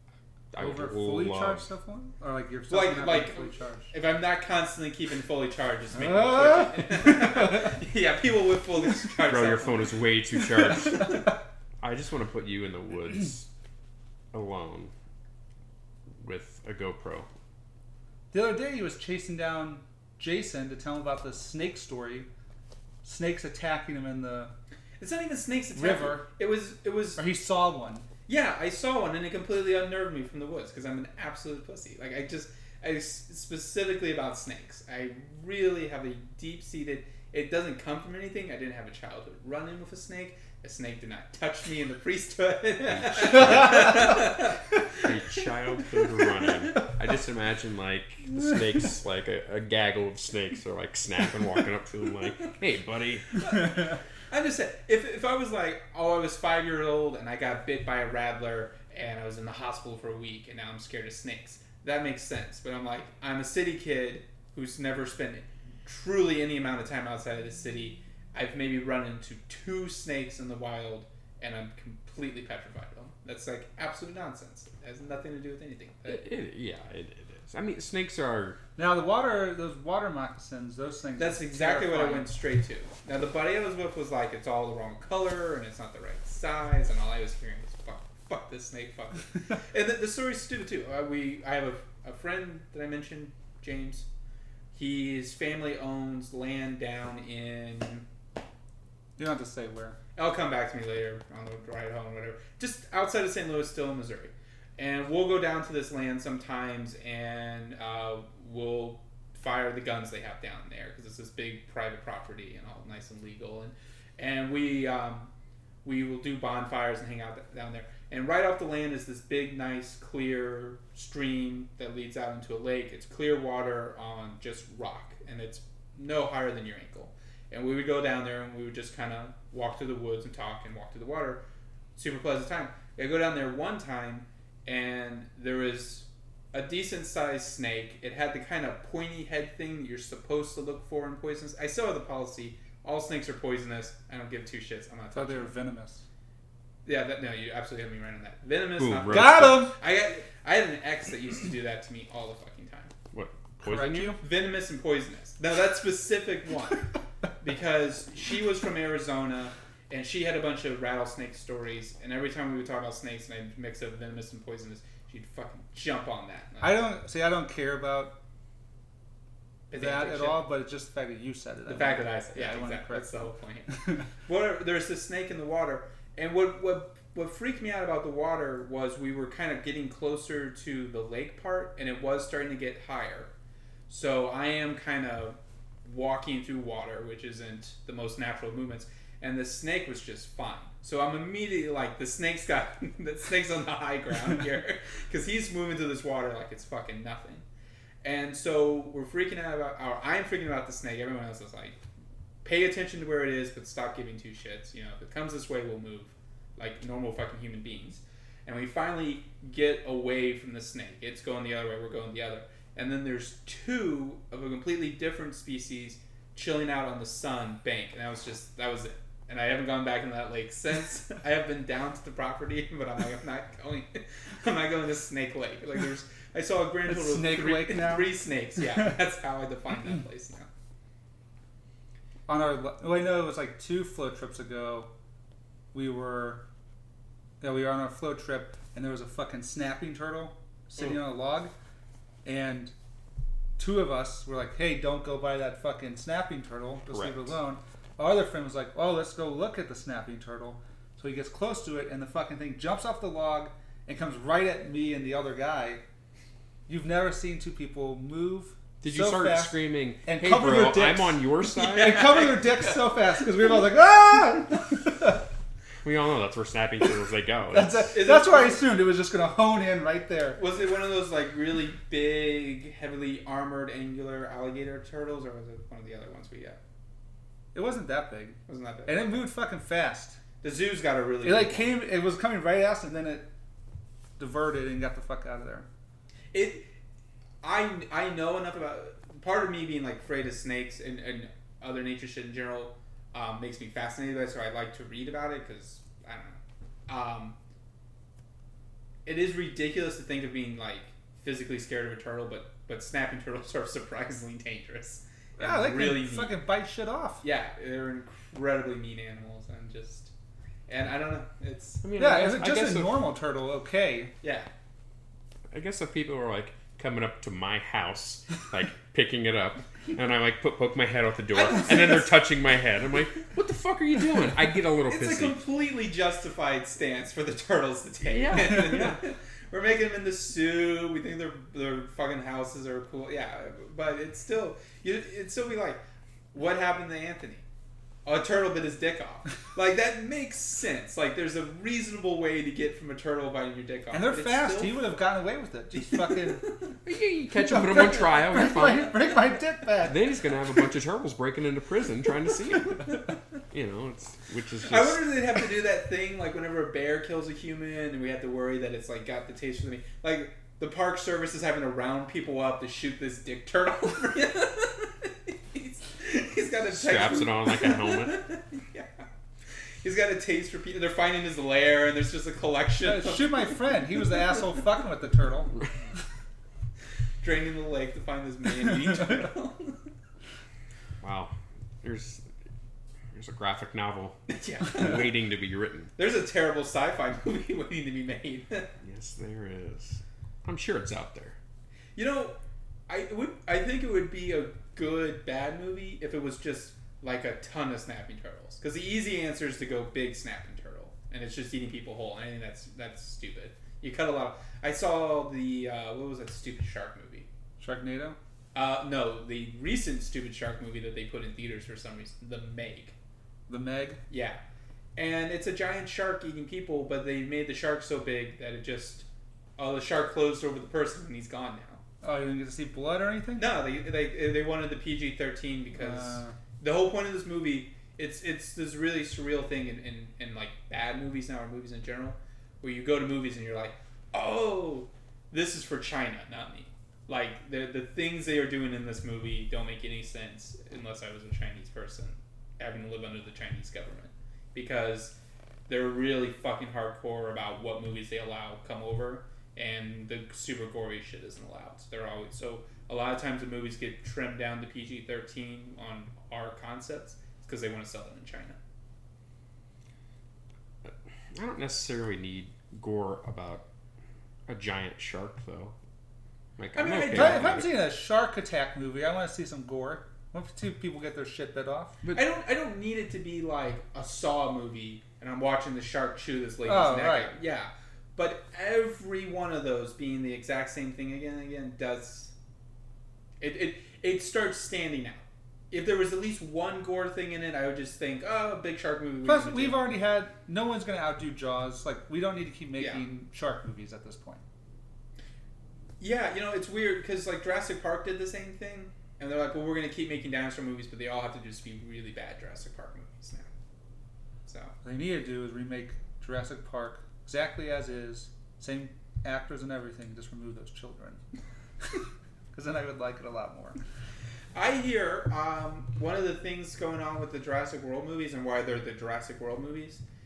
I over would fully love- charged cell phone, or like your cell Like- phone not like- being fully charged. If I'm not constantly keeping fully charged, it's making Ah. me twitchy. yeah, people with fully charged. Bro, cell your phones. phone is way too charged. I just want to put you in the woods alone with a GoPro. The other day, he was chasing down Jason to tell him about the snake story. Snakes attacking him in the, It's not even snakes. It's River. It was. It was. or he saw one. Yeah, I saw one, and it completely unnerved me from the woods because I'm an absolute pussy. Like I just, I s- specifically about snakes. I really have a deep seated. It doesn't come from anything. I didn't have a childhood run in with a snake. A snake did not touch me in the priesthood. A childhood running. I just imagine like the snakes, like a, a gaggle of snakes, are like snapping, walking up to them, like, "Hey, buddy." I just said if, if I was like oh I was five years old and I got bit by a rattler and I was in the hospital for a week and now I'm scared of snakes that makes sense but I'm like I'm a city kid who's never spent truly any amount of time outside of the city I've maybe run into two snakes in the wild and I'm completely petrified of them that's like absolute nonsense it has nothing to do with anything It, it, yeah, it, it is. I mean, snakes are. Now the water, those water moccasins, those things. That's are exactly what I terrifying. went straight to. Now the buddy I was with was like, it's all the wrong color and it's not the right size, and all I was hearing was fuck, fuck this snake, fuck. this." and the, the story's stupid too. Uh, we, I have a, a friend that I mentioned, James. His family owns land down in You don't have to say where. I'll come back to me later on the ride home, whatever. Just outside of St. Louis, still in Missouri, and we'll go down to this land sometimes, and uh, we'll fire the guns they have down there because it's this big private property and all nice and legal, and and we um, we will do bonfires and hang out th- down there. And right off the land is this big, nice, clear stream that leads out into a lake. It's clear water on just rock, and it's no higher than your ankle. And we would go down there and we would just kind of walk through the woods and talk and walk through the water. Super pleasant time. I go down there one time and there was a decent sized snake. It had the kind of pointy head thing that you're supposed to look for in poisonous. I still have the policy all snakes are poisonous. I don't give two shits. I'm not I thought touching they were them. venomous. Yeah, that, no, you absolutely have me right on that. Venomous. Boom, not- right. Got him. I got, I had an ex that used to do that to me all the fucking time. What? Correct Poison you? Venomous and poisonous. Now that specific one, because she was from Arizona and she had a bunch of rattlesnake stories. And every time we would talk about snakes and I'd mix up venomous and poisonous, she'd fucking jump on that. I don't see. I don't care about It's that antique at shit. all, but it's just the fact that you said it. The fact that I said, Yeah, yeah, I wanna exactly. correct That's the whole point. that. Whatever, there's this snake in the water, and what what what freaked me out about the water was we were kind of getting closer to the lake part, and it was starting to get higher. So I am kind of walking through water, which isn't the most natural movements. And the snake was just fine. So I'm immediately like, the snake's got the snake's on the high ground here because he's moving through this water like it's fucking nothing. And so we're freaking out about, or I'm freaking out about the snake. Everyone else is like, pay attention to where it is, but stop giving two shits. You know, if it comes this way, we'll move like normal fucking human beings. And we finally get away from the snake. It's going the other way, we're going the other. And then there's two of a completely different species chilling out on the sun bank. And that was just, that was it. And I haven't gone back into that lake since. I have been down to the property, but I'm like, I'm not going, I'm not going to Snake Lake. Like there's, I saw a grand It's total of Snake three, Lake now? three snakes. Yeah, that's how I define that place now. on our la- well, I know it was like two float trips ago. We were yeah, we were on a float trip and there was a fucking snapping turtle sitting on a log, and two of us were like, "Hey, don't go by that fucking snapping turtle. Just leave Correct. it alone." Our other friend was like, "Oh, let's go look at the snapping turtle." So he gets close to it, and the fucking thing jumps off the log and comes right at me and the other guy. You've never seen two people move. Did you so start fast screaming, and hey cover bro, your dicks." I'm on your side? and cover their dicks so fast because we were all like, ah! We all know that's where snapping turtles they go. that's It's- it. that's why I assumed it was just gonna hone in right there. Was it one of those like really big, heavily armored, angular alligator turtles, or was it one of the other ones we got? It wasn't that big, Wasn't that big? and it moved fucking fast. The zoo's got a really. It like big one. came, it was coming right at us, and then it diverted and got the fuck out of there. it. I I know enough about part of me being like afraid of snakes and, and other nature shit in general um, makes me fascinated by it, so I like to read about it because I don't know. Um, it is ridiculous to think of being like physically scared of a turtle, but but snapping turtles are surprisingly dangerous. and Yeah, they can really mean. fucking bite shit off. Yeah, they're incredibly mean animals and just and I don't know. It's I mean, Yeah, I guess, is it I, just guess a if, normal turtle? Okay, yeah. I guess if people were like coming up to my house, like picking it up, and I like put, poke my head out the door, I don't and think then they're that's- touching my head, I'm like, what the fuck are you doing? I get a little It's a pissy. completely justified stance for the turtles to take. Yeah, yeah. We're making them in the zoo. We think their their fucking houses are cool. Yeah, but it's still you it'd still be like what happened to Anthony? A turtle bit his dick off. Like that makes sense. Like there's a reasonable way to get from a turtle biting your dick off. and they're but it's fast. still- He would have gotten away with it. Just fucking You- you catch them, put them on trial, you're Break my, fine. break my dick back. Then he's gonna have a bunch of turtles breaking into prison trying to see him. You know, it's which is just I wonder if they'd have to do that thing like whenever a bear kills a human and we have to worry that it's like got the taste for the meat. Like the park service is having to round people up to shoot this dick turtle. he's, he's got a taste Straps for- it on like a helmet. yeah. He's got a taste for people. They're finding his lair and there's just a collection Uh, of Shoot my friend. He was the asshole fucking with the turtle. draining the lake to find this man meat turtle. wow. There's there's a graphic novel yeah. waiting to be written. There's a terrible sci-fi movie waiting to be made. Yes, there is. I'm sure it's out there. You know, I it would. I think it would be a good bad movie if it was just like a ton of snapping turtles. Because the easy answer is to go big snapping turtle, and it's just eating people whole. And I think that's that's stupid. You cut a lot. Of, I saw the uh, what was that stupid shark movie? Sharknado. Uh, no, the recent stupid shark movie that they put in theaters for some reason, The Meg. The Meg. Yeah. And it's a giant shark eating people, but they made the shark so big that it just oh the shark closed over the person and he's gone now. Oh, you didn't get to see blood or anything? No, they they, they wanted the PG thirteen because Uh, the whole point of this movie it's it's this really surreal thing in, in, in like bad movies now or movies in general where you go to movies and you're like, oh, this is for China, not me. Like the the things they are doing in this movie don't make any sense unless I was a Chinese person having to live under the Chinese government because they're really fucking hardcore about what movies they allow come over and the super gory shit isn't allowed. So they're always so a lot of times the movies get trimmed down to PG thirteen on our concepts because they want to sell them in China. I don't necessarily need gore about a giant shark though. Like I I'm mean, I okay if, with I, am it. seeing a shark attack movie, I want to see some gore. I want to see people get their shit bit off. I don't I don't need it to be like a Saw movie and I'm watching the shark chew this lady's Oh, neck right. out. Yeah. But every one of those being the exact same thing again and again does it it, it starts standing out. If there was at least one gore thing in it, I would just think, oh, big shark movie. we Plus, can do." we've already had. No one's going to outdo Jaws. Like, we don't need to keep making shark movies at this point. Yeah, you know, it's weird because like Jurassic Park did the same thing, and they're like, well, we're gonna keep making dinosaur movies, but they all have to just be really bad Jurassic Park movies now. So What they need to do is remake Jurassic Park exactly as is, same actors and everything. Just remove those children, because then I would like it a lot more. I hear um, one of the things going on with the Jurassic World movies and why they're the Jurassic World movies